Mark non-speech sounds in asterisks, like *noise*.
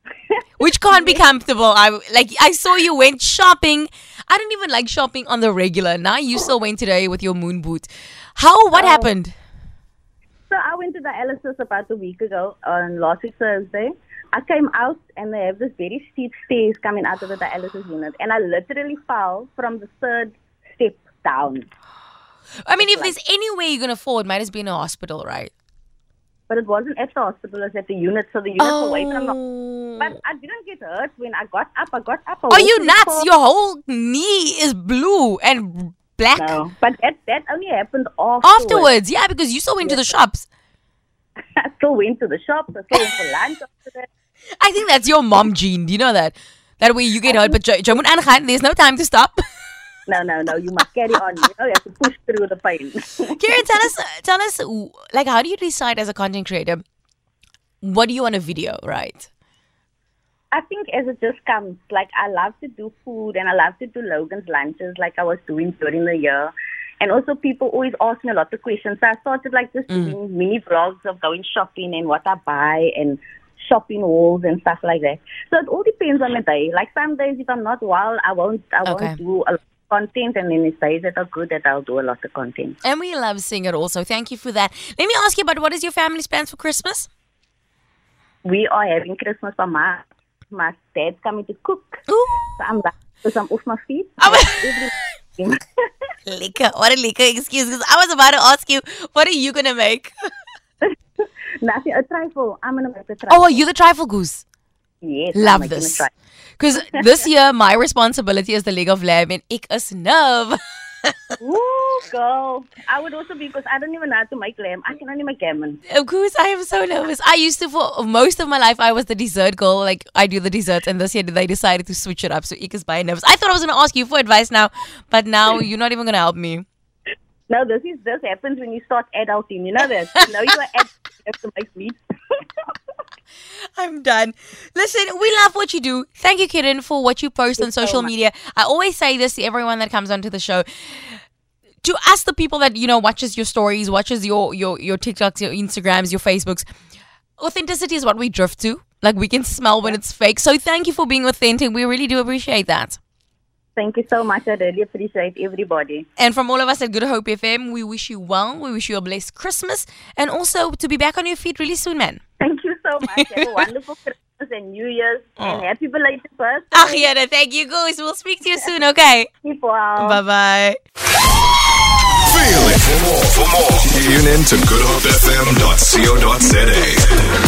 Which can't be comfortable. I like I saw you went shopping. I don't even like shopping on the regular. Now you still went today with your moon boot. How what oh. happened? So I went to the LSS about a week ago on last week Thursday. I came out and they have this very steep stairs coming out of the dialysis unit, and I literally fell from the third step down. I mean, if there's any way you're gonna fall, it might as be in a hospital, right? But it wasn't at the hospital, it was at the unit, so the unit's away from the. Oh. But I didn't get hurt when I got up. I got up. I Are you nuts? car. Your whole knee is blue and black No, but that that only happened afterwards. afterwards. Yeah, because you still went to the shops. *laughs* I still went to the shops. I still went for lunch after that. *laughs* I think that's your mom gene. Do you know that? That way you get hurt, but jy moet aangaan. There's no time to stop. *laughs* No, no, no. You must carry on. You know, you have to push through the pain. *laughs* Keren, tell us, tell us, like, how do you decide as a content creator? What do you want a video, right? I think as it just comes, like I love to do food and I love to do Logan's lunches like I was doing during the year. And also people always ask me a lot of questions. So I started like just mm. doing mini vlogs of going shopping and what I buy and shopping walls and stuff like that. So it all depends on the day. Like some days if I'm not well, I won't I won't Okay. do a lot content and then it's days that are good that I'll do a lot of content. And we love seeing it also. Thank you for that. Let me ask you about what is your family's plans for Christmas? We are having Christmas for my my dad's coming to cook. Ooh, So I'm like so I'm off my feet. *laughs* Oh, *laughs* liquor. What a liquor excuse. Because I was about to ask you, what are you going to make? *laughs* Nothing, a trifle. I'm gonna make a oh, trifle. Oh, are you the trifle goose? Yes, I'm Love this. Because *laughs* this year, my responsibility is the leg of lamb and ik is nerve. *laughs* Woo, girl. I would also be because I don't even know how to make lamb. I can only make gammon. Of course, I am so nervous. I used to, for most of my life, I was the dessert girl. Like, I do the desserts, and this year they decided to switch it up. So, ik is by nervous. I thought I was going to ask you for advice now, but now *laughs* you're not even going to help me. No, this is this happens when you start adulting. You know this. You know you are adult, you have to make meat. I'm done. Listen, we love what you do. Thank you, Keren, for what you post on social much. media. I always say this to everyone that comes onto the show. To ask the people that you know watches your stories, watches your your your TikToks, your Instagrams, your Facebooks, authenticity is what we drift to. Like we can smell when it's fake. So thank you for being authentic. We really do appreciate that. Thank you so much. I really appreciate everybody. And from all of us at Good Hope FM, we wish you well. We wish you a blessed Christmas, and also to be back on your feet really soon, man. Thank you so much. Have a *laughs* wonderful Christmas and New Year's and oh. happy belated birthday. Ach, yeah, thank you, guys. We'll speak to you soon, okay? *laughs* Keep well. Bye bye. Feel it. For more, for more, tune in to goodhopefm.co.za.